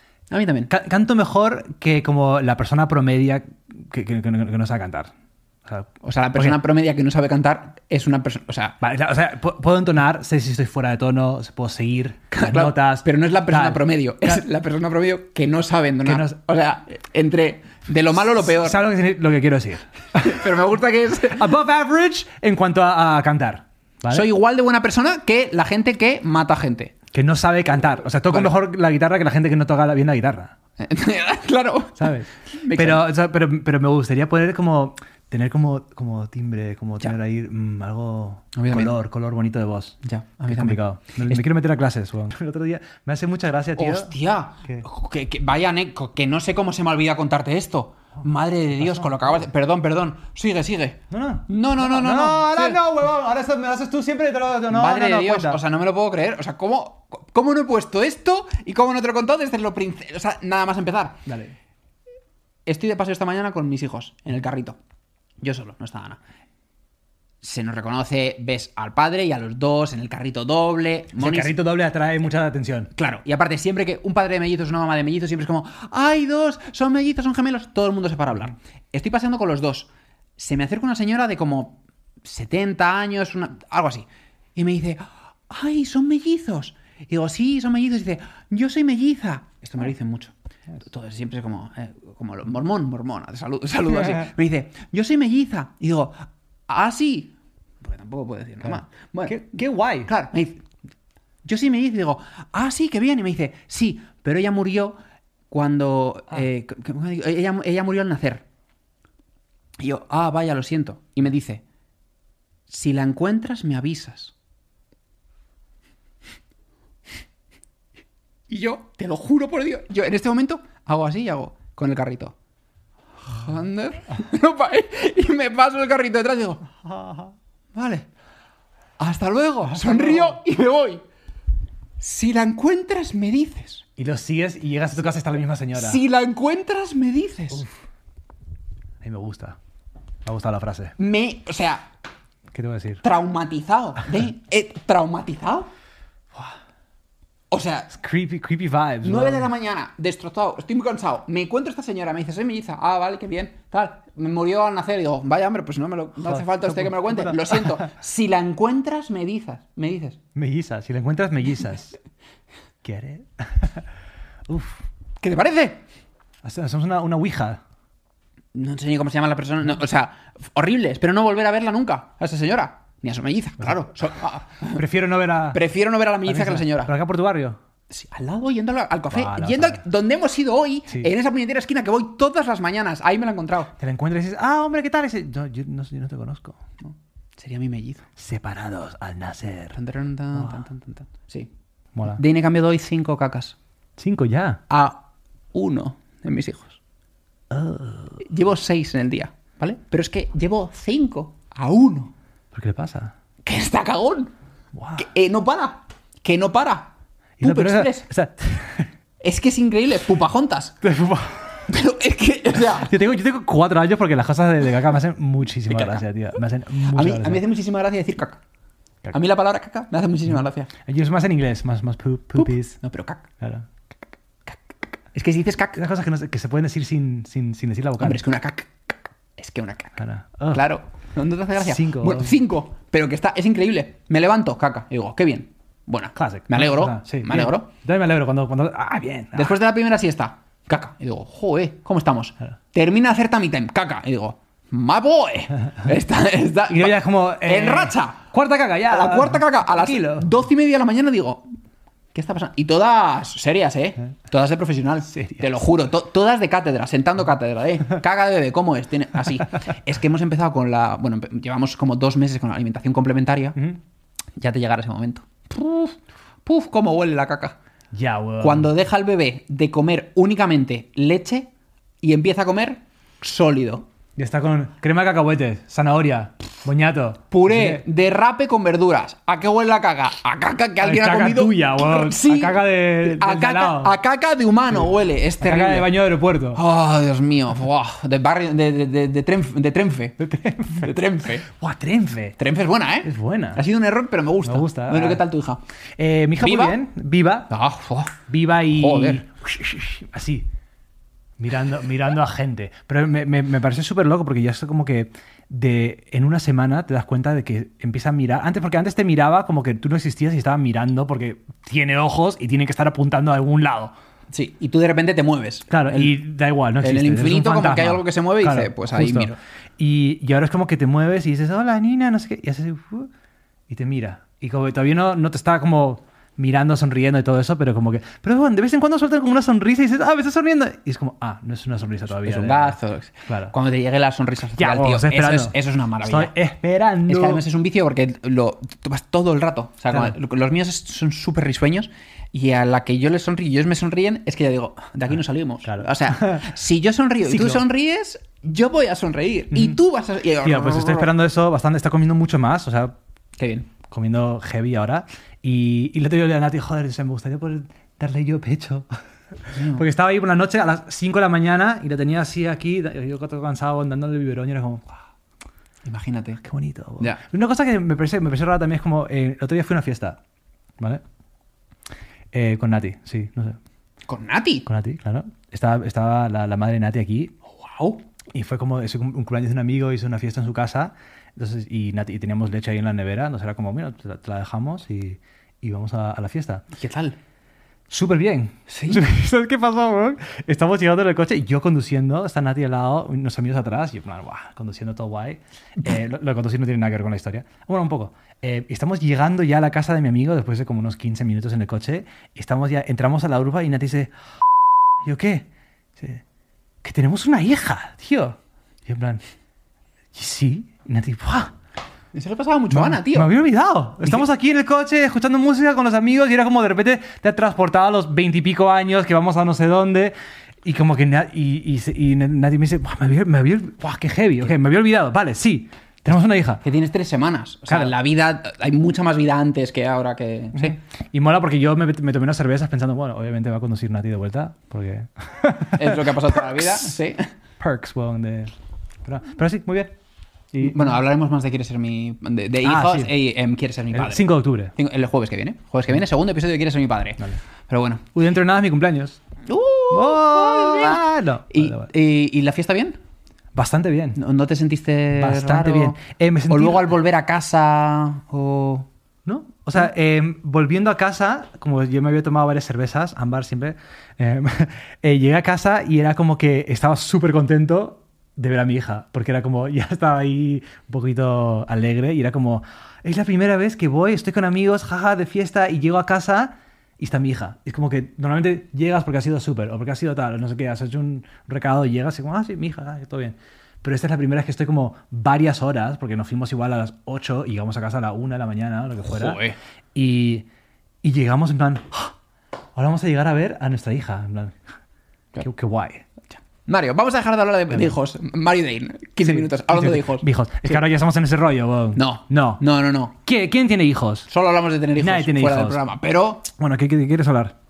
A mí también. ca- canto mejor que como la persona promedia que, que- que no que no sabe cantar. O sea, O sea, la persona promedia que no sabe cantar es una persona. O sea, vale, claro, o sea, pu- puedo entonar, sé si estoy fuera de tono, puedo seguir las claro, notas. Pero no es la persona tal. promedio, es Claro. la persona promedio que no sabe entonar. Que no- O sea, entre de lo malo lo peor. ¿Sabes lo que, significa- lo que quiero decir? Pero me gusta que es. Above average en cuanto a, a cantar. Ah, ¿vale? Soy igual de buena persona que la gente que mata gente. Que no sabe cantar. O sea, toco Vale. mejor la guitarra que la gente que no toca la- bien la guitarra. claro. ¿Sabes? Makes pero, o sea, pero, pero me gustaría poder como tener como, como timbre, como tener ahí mm, algo A mí también. color, color bonito de voz. Ya, a mí Que también. es complicado. Me, me quiero meter a clases, weón. El otro día me hace mucha gracia, tío. Hostia. ¿Qué? Que, que- vaya, ne- co- que no sé cómo se me olvida contarte esto. Madre de Dios, con lo que acabas de- Perdón, perdón. Sigue, sigue. Ah, No, no. No, no, no, no. no, ahora Sí. no, huevón. Ahora eso me lo haces tú siempre y te lo no, no, Madre no, de Dios, cuenta. o sea, no me lo puedo creer. O sea, ¿cómo, ¿cómo no he puesto esto y cómo no te lo he contado desde lo principal? O sea, nada más empezar. Dale. Estoy de paseo esta mañana con mis hijos en el carrito. Yo solo, no está Ana. Se nos reconoce, ves al padre y a los dos en el carrito doble. Si El monis- carrito doble atrae mucha atención. Claro, y aparte, siempre que un padre de mellizos, una mamá de mellizos, siempre es como, ¡ay, dos! Son mellizos, son gemelos. Todo el mundo se para a hablar. Estoy paseando con los dos. Se me acerca una señora de como 70 años, una- algo así. Y me dice, ¡ay, son mellizos! Y digo, sí, son mellizos. Y dice, yo soy melliza. Esto me lo dicen mucho. Todo siempre es como, eh, como lo- mormón, mormona, saludo, saludo así. Me dice, yo soy melliza. Y digo, ¡ah, sí! Porque tampoco puedo decir nada más. Bueno, qué, qué guay. Claro, me dice, yo sí me dice, digo, ah, sí, que bien. Y me dice, sí, pero ella murió cuando... eh, c- c- ¿cómo digo? ella, ella murió al nacer. Y yo, ah, vaya, lo siento. Y me dice, si la encuentras, me avisas. Y yo, te lo juro por Dios, yo en este momento hago así y hago con el carrito. Joder. No pa- Y me paso el carrito detrás y digo, vale. Hasta luego. Sonrío y me voy. Si la encuentras, me dices. Y lo sigues y llegas a tu casa y está la misma señora. Si la encuentras, me dices. A mí me gusta. Me ha gustado la frase. Me, o sea, ¿Qué te voy a decir? traumatizado. ¿eh? Eh, traumatizado. O sea, Creepy, creepy vibes. 9 de weón. la mañana, destrozado, estoy muy cansado. Me encuentro esta señora, me dice, soy melliza. Ah, vale, qué bien, tal. Me murió al nacer. Y digo, vaya, hombre, pues no me lo, no hace Joder, falta qué usted que me lo cuente. puta. Lo siento. Si la encuentras, me dices. Me dices. Mellizas, si la encuentras, mellizas. ¿Quieres? Uf. ¿Qué te parece? Hace- Hacemos una, una ouija. No sé ni cómo se llama la persona. no, o sea, horrible. Espero no volver a verla nunca a esa señora. Ni a su melliza, claro. So- ah, Prefiero no ver a. prefiero no ver a la melliza que a la señora. Pero acá por tu barrio. Sí, al lado yendo al, al café, Vale, yendo vale. al- donde hemos ido hoy, Sí. en esa puñetera esquina que voy todas las mañanas. Ahí me la he encontrado. Te la encuentras y dices, ah, hombre, ¿qué tal? Ese... No, yo, no, yo no te conozco. No, sería mi mellizo. Separados al nacer. Tan, taran, tan, tan, tan, tan, tan. Sí. Mola. De cambio doy cinco cacas Cinco ya. a uno de mis hijos. Llevo seis en el día, ¿vale? Pero es que llevo cinco a uno. ¿Por qué le pasa? ¡Que está cagón! Guau. Que eh, no para. Que no para. Y lo Pupa peor es- Express. o sea, Es que es increíble. Pupajontas. Pero es que, o sea... yo, tengo, yo tengo cuatro años porque las cosas de, de caca me hacen muchísima De caca. gracia, tío. Me hacen A mucha mí, a mí gracia. me hace muchísima gracia decir caca. Caca. A mí la palabra caca me hace muchísima gracia. Yo es más en inglés, más, más poop, poopies. No, pero caca. Claro. Es que si dices caca... Esas cosas que, no se, que se pueden decir sin, sin, sin decir la vocal. Hombre, es que una caca... Es que una caca. Cara. Ah. Claro. No, no te hace gracia. Cinco. Bueno, cinco. Pero que está... Es increíble. Me levanto, caca. Y digo, qué bien. Buena. Classic. Me alegro. Ah, sí, me bien. alegro. Yo también me alegro cuando, cuando. Ah, bien. Ah, Después de la primera siesta, caca. Y digo, joder, ¿cómo estamos? Claro. Termina de hacer tummy time, caca. Y digo, my boy. Está, está, Y yo ya es como. eh, en racha. Cuarta caca, ya. A la cuarta caca, a las Tranquilo. doce y media de la mañana digo, ¿qué está pasando? Y todas serias, ¿eh? Todas de profesional. Serias. Te lo juro. to- todas de cátedra, sentando cátedra, ¿eh? Caga de bebé, ¿cómo es? Tiene- así. Es que hemos empezado con la. Bueno, empe- llevamos como dos meses con la alimentación complementaria. Ujú. Ya te llegará ese momento. Puf, puf, cómo huele la caca. Ya, weón. Cuando deja al bebé de comer únicamente leche y empieza a comer sólido. Y está con crema de cacahuetes, zanahoria, boñato. Puré de rape con verduras. ¿A qué huele la caca? A caca que A alguien ha caca comido. tuya, weón. Sí. A caca de- del a de al lado. caca, a caca de humano huele. Es La caca terrible. de baño de aeropuerto. Oh, Dios mío. Buah, de, barrio, de, de, de, de Trenf- de Trenfe. De Trenfe. Buah, Trenfe. Trenfe es buena, ¿eh? Es buena. Ha sido un error, pero me gusta. Me gusta. Bueno, ¿qué tal tu hija? Eh, mi hija ¿Viva? muy bien, viva. Ah, buah. Viva y. Joder. Así. Mirando, mirando a gente. Pero me, me, me parece súper loco porque ya es como que de, en una semana te das cuenta de que empieza a mirar. Antes, porque antes te miraba como que tú no existías y estaba mirando porque tiene ojos y tiene que estar apuntando a algún lado. Sí, y tú de repente te mueves. Claro, El- y da igual, no en el existe. es un infinito como que fantasma. hay algo que se mueve y dice, pues ahí miro. Y, y ahora es como que te mueves y dices, hola Nina, no sé qué, y haces, "Uh", y te mira. Y como que todavía no, no te está como mirando, sonriendo y todo eso, pero como que, pero bueno, de vez en cuando sueltan como una sonrisa y dices, ah, me está sonriendo. Y es como, ah, no es una sonrisa todavía. Es un de- gazo. Claro. Cuando te llegue la sonrisa Ya, social, vos, tío. estoy Eso esperando. es, eso es una maravilla. Estoy esperando. Es que además es un vicio porque lo tú vas todo el rato. O sea, Claro. como- los míos es- son súper risueños y a la que yo les sonrío y ellos me sonríen, es que ya digo, de aquí no salimos. Ah, Claro. O sea, si yo sonrío y tú Ciclo. sonríes, yo voy a sonreír y tú vas a. y- Tío, pues estoy esperando eso bastante, está comiendo mucho más, o sea, Qué bien. comiendo heavy ahora. Y, y le tengo a Nati, joder, o sea, me gustaría poder darle yo pecho. Porque estaba ahí una noche a las 5 de la mañana y la tenía así aquí, yo todo cansado, dándole el biberón y era como, "Guau, Imagínate. qué bonito. bo". Ya. Una cosa que me parece, me parece rara también es como, eh, el otro día fui a una fiesta, ¿vale? Eh, con Nati, sí, no sé. Con Nati. Con Nati, claro. Estaba, estaba la, la madre de Nati aquí. ¡Wow! Y fue como es un un cumpleaños de un amigo, hizo una fiesta en su casa. Entonces, y, Nati, y teníamos leche ahí en la nevera. Entonces era como, mira, te la, te la dejamos y, y vamos a, a la fiesta. ¿Qué tal? Súper bien. Sí. ¿Sabes qué pasó, weón? Estamos llegando en el coche, yo conduciendo, está Nati al lado, unos amigos atrás, y yo, bueno, guau, conduciendo todo guay. Eh, lo, lo de conducir no tiene nada que ver con la historia. Bueno, un poco. Eh, estamos llegando ya a la casa de mi amigo después de como unos 15 minutos en el coche. Estamos ya, entramos a la urba y Nati dice, ¿yo qué? Dice, que tenemos una hija, tío. Y yo, en plan, "¿Y sí? Y Nati, ¡buah! Eso le pasaba mucho a Ana, tío. Me había olvidado. Estamos aquí en el coche escuchando música con los amigos y era como de repente te ha transportado a los veintipico años que vamos a no sé dónde. Y como que na- y, y se- y na- nadie me dice, "Buah, me había, me había- buah, qué heavy. Ok, me había olvidado. Vale, sí. Tenemos una hija. Que tienes tres semanas. O sea, Claro. la vida. Hay mucha más vida antes que ahora que. Sí. Y mola porque yo me, me tomé unas cervezas pensando, bueno, obviamente va a conducir Nati de vuelta. Porque. Es lo que ha pasado toda la vida. Sí. Perks, weón. de- Pero, pero sí, muy bien. Y, mm. Bueno, hablaremos más de Quiere ser mi. de, de Ah, hijos sí. y em, Quiere ser mi el Mm. padre. 5 de octubre. Cinco- El jueves que viene. Jueves que viene, segundo episodio de Quiere ser mi padre. Pero bueno. Uy, dentro de nada es mi cumpleaños. ¡Uh! ¡Oh! madre mía! ah, no. ¿Y, Vale, vale. y- y la fiesta bien? Bastante bien. ¿No, no te sentiste Bastante raro? bien. Eh, me sentí- O luego al volver a casa o... ¿No? O sea, eh, volviendo a casa, como yo me había tomado varias cervezas, ámbar siempre, eh, eh, llegué a casa y era como que estaba súper contento de ver a mi hija, porque era como, ya estaba ahí un poquito alegre y era como, es la primera vez que voy, estoy con amigos, jaja, de fiesta y llego a casa y está mi hija. Es como que normalmente llegas porque has sido súper o porque has sido tal, o no sé qué, has hecho un recado y llegas y como, ah, sí, mi hija, ah, todo bien. Pero esta es la primera vez que estoy como varias horas, porque nos fuimos igual a las 8 y llegamos a casa a la 1 de la mañana, o lo que fuera. Joder. Y, y llegamos en plan, "Ah, ahora vamos a llegar a ver a nuestra hija. En plan, qué, Claro. qué guay. Mario, vamos a dejar de hablar de, de hijos. Mario Dane, 15 minutos, hablando de hijos. Hijos. Es que ahora ya estamos en ese rollo. weón. No. No. No, no, no. ¿Qué- ¿Quién tiene hijos? Solo hablamos de tener hijos Nadie tiene fuera del hijos. programa. Pero... Bueno, ¿qué, qué- qué quieres hablar?